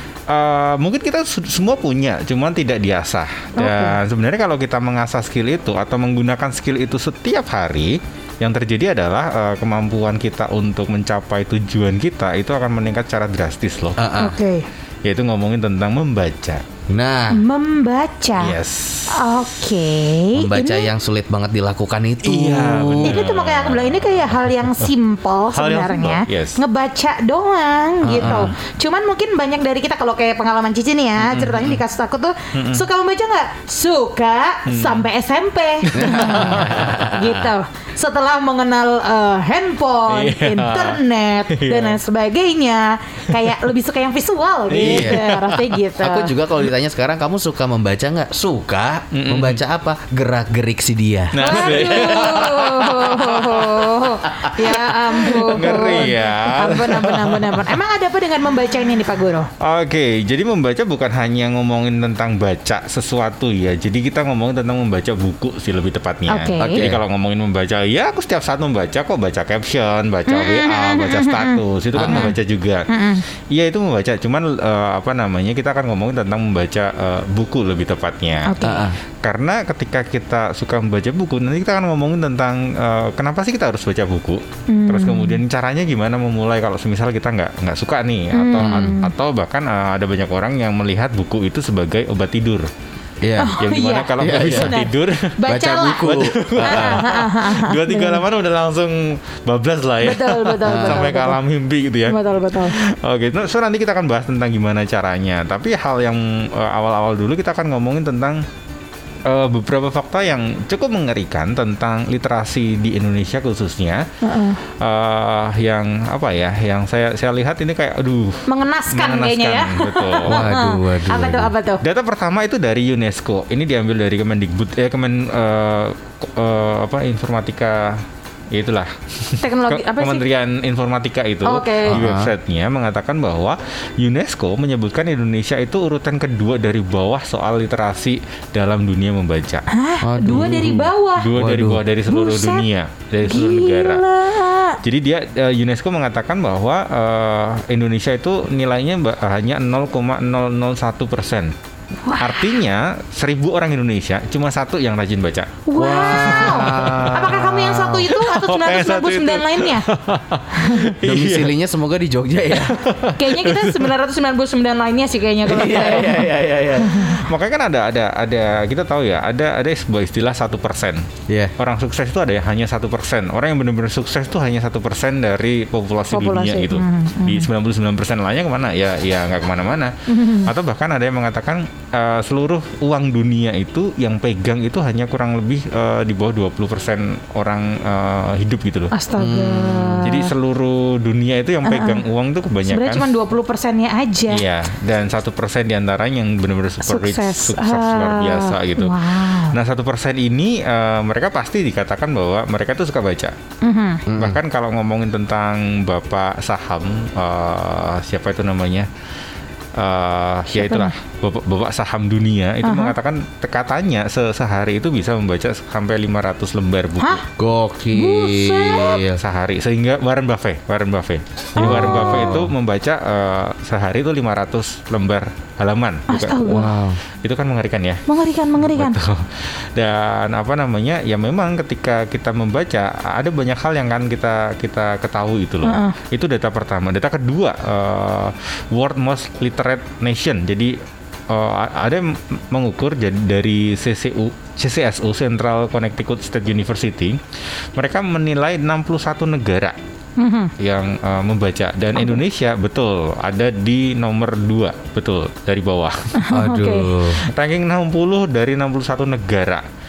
eh, mungkin kita semua punya, cuman tidak diasah. Dan sebenarnya kalau kita mengasah skill itu atau menggunakan skill itu setiap hari, yang terjadi adalah eh, kemampuan kita untuk mencapai tujuan kita itu akan meningkat secara drastis loh. Heeh. oke Yaitu ngomongin tentang membaca. Nah, membaca Yes. oke membaca ini, yang sulit banget dilakukan itu. Iya, benar. ini tuh makanya aku bilang ini kayak hal yang simple yang sebenarnya simple, yes. ngebaca doang gitu cuman mungkin banyak dari kita kalau kayak pengalaman Cici nih ya ceritanya di kasus aku tuh suka membaca nggak suka sampai SMP gitu setelah mengenal eh, handphone Iya. internet Iya. dan lain sebagainya kayak lebih suka yang visual gitu Iya. rasanya gitu Aku juga kalau ditanya sekarang kamu suka membaca nggak? Suka. Membaca apa? Gerak-gerik si dia. Nah, Waduh, ya ampun. Ngeri ya. Ampun, ampun, ampun, ampun. Emang ada apa dengan membaca ini nih Pak Guru? Oke, jadi membaca bukan hanya ngomongin tentang baca sesuatu ya. Jadi kita ngomongin tentang membaca buku sih lebih tepatnya. Oke. Jadi kalau ngomongin membaca, ya aku setiap saat membaca kok baca caption, baca WA, baca status, itu kan membaca juga. Iya itu membaca. Cuman eh, apa namanya kita akan ngomongin tentang membaca eh, buku lebih tepatnya. Oke. Ah, ah. Karena ketika kita suka membaca buku, nanti kita akan ngomongin tentang eh, kenapa sih kita harus baca buku. Terus kemudian caranya gimana memulai kalau semisal kita nggak nggak suka nih, atau atau bahkan eh, ada banyak orang yang melihat buku itu sebagai obat tidur. Iya. yang di mana iya. kalau Iya, nggak iya. bisa Benar. tidur, Baca buku. dua tiga halaman udah langsung bablas lah ya. Betul, betul, betul. Sampai ke alam mimpi gitu ya. Betul, betul. Oke, nah, so nanti kita akan bahas tentang gimana caranya. Tapi hal yang eh, awal-awal dulu kita akan ngomongin tentang eh, beberapa fakta yang cukup mengerikan tentang literasi di Indonesia khususnya. Heeh. Eh, yang apa ya? Yang saya saya lihat ini kayak aduh. Mengenaskan, kayaknya ya. betul. Waduh, waduh. Apa tuh, apa tuh? Data pertama itu dari UNESCO. Ini diambil dari Kemendikbud eh Kemen ko- eh, apa informatika ya itulah Teknologi apa sih? Kementerian Informatika itu Oke. di websitenya mengatakan bahwa UNESCO menyebutkan Indonesia itu urutan kedua dari bawah soal literasi dalam dunia membaca. Hah? Dua dari bawah. Dua dari Waduh. bawah dari seluruh Buset. dunia, dari seluruh negara. Gila. Jadi dia eh, UNESCO mengatakan bahwa eh, Indonesia itu nilainya hanya 0,001 persen. Artinya seribu orang Indonesia cuma satu yang rajin baca. Wow. Apakah kamu yang satu itu atau satu 999 itu. lainnya? Domisilinya semoga di Jogja ya. Kayaknya kita 999 lainnya sih kayaknya kalau Iya, iya, iya, iya, iya. Makanya kan ada ada ada kita tahu ya ada ada sebuah istilah satu persen. Iya. Orang sukses itu ada ya hanya satu persen. Orang yang benar-benar sukses itu hanya satu persen dari populasi, Populasi. dunia itu. Hmm, Di 99 persen lainnya ke mana? Ya ya nggak ke mana-mana. Atau bahkan ada yang mengatakan eh, seluruh uang dunia itu yang pegang itu hanya kurang lebih eh, di bawah 20 persen orang eh, hidup gitu loh. Astaga. Jadi seluruh dunia itu yang pegang uang itu kebanyakan. Sebenarnya cuma 20 persennya aja. Iya, dan satu persen di antaranya yang benar-benar super rich Sukses. sukses luar Ah, biasa gitu. wow. Nah satu persen ini eh, mereka pasti dikatakan bahwa mereka tuh suka baca. Mhm. Bahkan kalau ngomongin tentang bapak saham, eh, siapa itu namanya? Eh, ya itulah bapak, bapak saham dunia itu mengatakan katanya se- sehari itu bisa membaca sampai 500 lembar buku Hah? Gokil. sehari sehingga Warren Buffett Warren Buffett jadi Warren Buffett itu membaca eh, sehari itu 500 lembar halaman Astaga. Wow. itu kan mengerikan ya Mengerikan, mengerikan. Betul. Dan apa namanya? Ya memang ketika kita membaca ada banyak hal yang kan kita kita ketahui itu loh. Heeh. Itu data pertama. Data kedua, eh, World Most Literate Nation. Jadi eh, ada yang mengukur jadi dari CCU CCSU Central Connecticut State University. Mereka menilai 61 negara Mhm. yang eh, membaca dan Indonesia betul ada di nomor 2 betul dari bawah. Aduh. ranking 60 dari 61 negara